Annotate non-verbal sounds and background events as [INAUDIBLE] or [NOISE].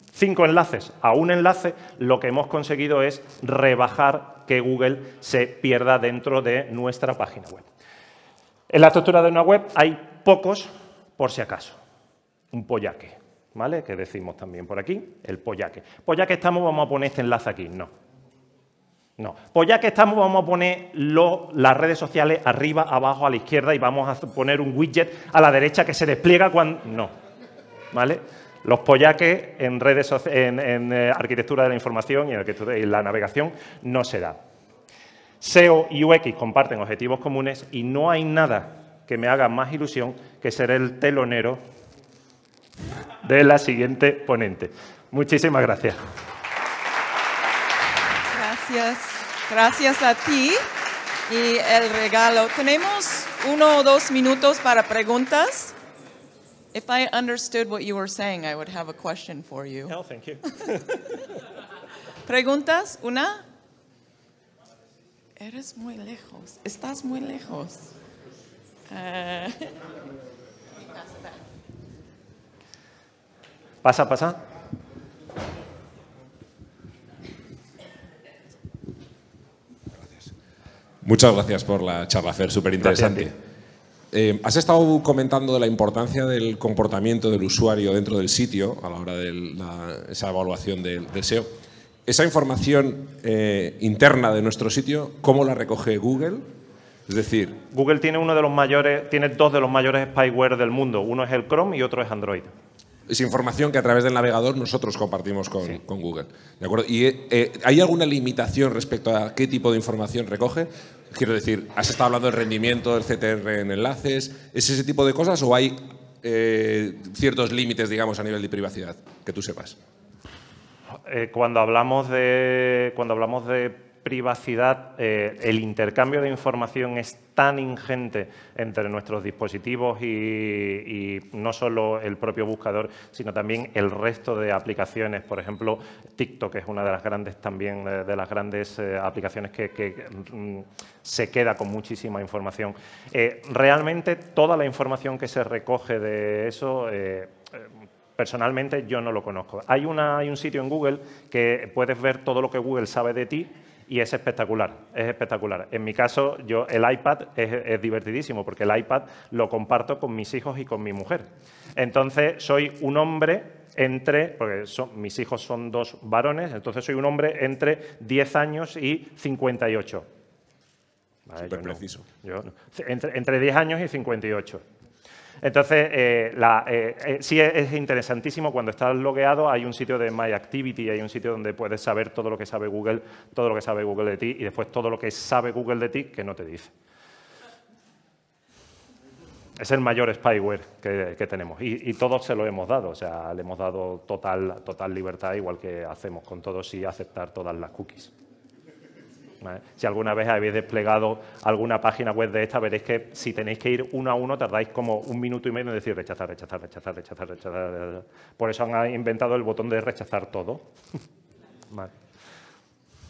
cinco enlaces a un enlace, lo que hemos conseguido es rebajar que Google se pierda dentro de nuestra página web. En la estructura de una web hay pocos por si acaso. Un pollaque, ¿vale? Que decimos también por aquí, el pollaque. Pues ya que estamos, vamos a poner este enlace aquí. No, no. Pues ya que estamos, vamos a poner las redes sociales arriba, abajo, a la izquierda y vamos a poner un widget a la derecha que se despliega cuando... No. ¿Vale? Los pollaques en, redes, en, eh, arquitectura de la información y en, la navegación no se da. SEO y UX comparten objetivos comunes y no hay nada que me haga más ilusión que ser el telonero de la siguiente ponente. Muchísimas gracias. Gracias. Gracias a ti. Y el regalo. Tenemos uno o dos minutos para preguntas. If I understood what you were saying, I would have a question for you. No, thank you. [LAUGHS] ¿Preguntas? ¿Una? Eres muy lejos. Estás muy lejos. Uh... Pasa, pasa. Muchas gracias por la charla, Fer, súper interesante. Eh, has estado comentando de la importancia del comportamiento del usuario dentro del sitio a la hora de esa evaluación del, SEO. Esa información eh, interna de nuestro sitio, ¿cómo la recoge Google? Es decir, Google tiene uno de los mayores, tiene dos de los mayores spyware del mundo. Uno es el Chrome y otro es Android es información que a través del navegador nosotros compartimos con, Google. ¿De acuerdo? ¿Y eh, hay alguna limitación respecto a qué tipo de información recoge? Quiero decir, has estado hablando del rendimiento del CTR en enlaces, ¿es ese tipo de cosas o hay eh, ciertos límites, digamos, a nivel de privacidad que tú sepas? Eh, cuando hablamos de cuando hablamos de privacidad, eh, el intercambio de información es tan ingente entre nuestros dispositivos y, no solo el propio buscador, sino también el resto de aplicaciones. Por ejemplo, TikTok es una de las grandes también eh, de las grandes eh, aplicaciones que, mm, se queda con muchísima información. realmente toda la información que se recoge de eso personalmente yo no lo conozco. Hay, un sitio en Google que puedes ver todo lo que Google sabe de ti y es espectacular, es espectacular. En mi caso, yo el iPad es, divertidísimo porque el iPad lo comparto con mis hijos y con mi mujer. Entonces, soy un hombre entre, porque mis hijos son dos varones, entonces soy un hombre entre 10 años y 58. Súper preciso. entre, entre 10 años y 58. Entonces, eh, eh, eh, sí es, interesantísimo, cuando estás logueado hay un sitio de My Activity, hay un sitio donde puedes saber todo lo que sabe Google, todo lo que sabe Google de ti y después todo lo que sabe Google de ti que no te dice. Es el mayor spyware que, tenemos y, todos se lo hemos dado, o sea, le hemos dado total, total libertad, igual que hacemos con todos y aceptar todas las cookies. Si alguna vez habéis desplegado alguna página web de esta, veréis que si tenéis que ir uno a uno tardáis como un minuto y medio en decir rechazar, rechazar, rechazar, rechazar, rechazar. Por eso han inventado el botón de rechazar todo. [LAUGHS]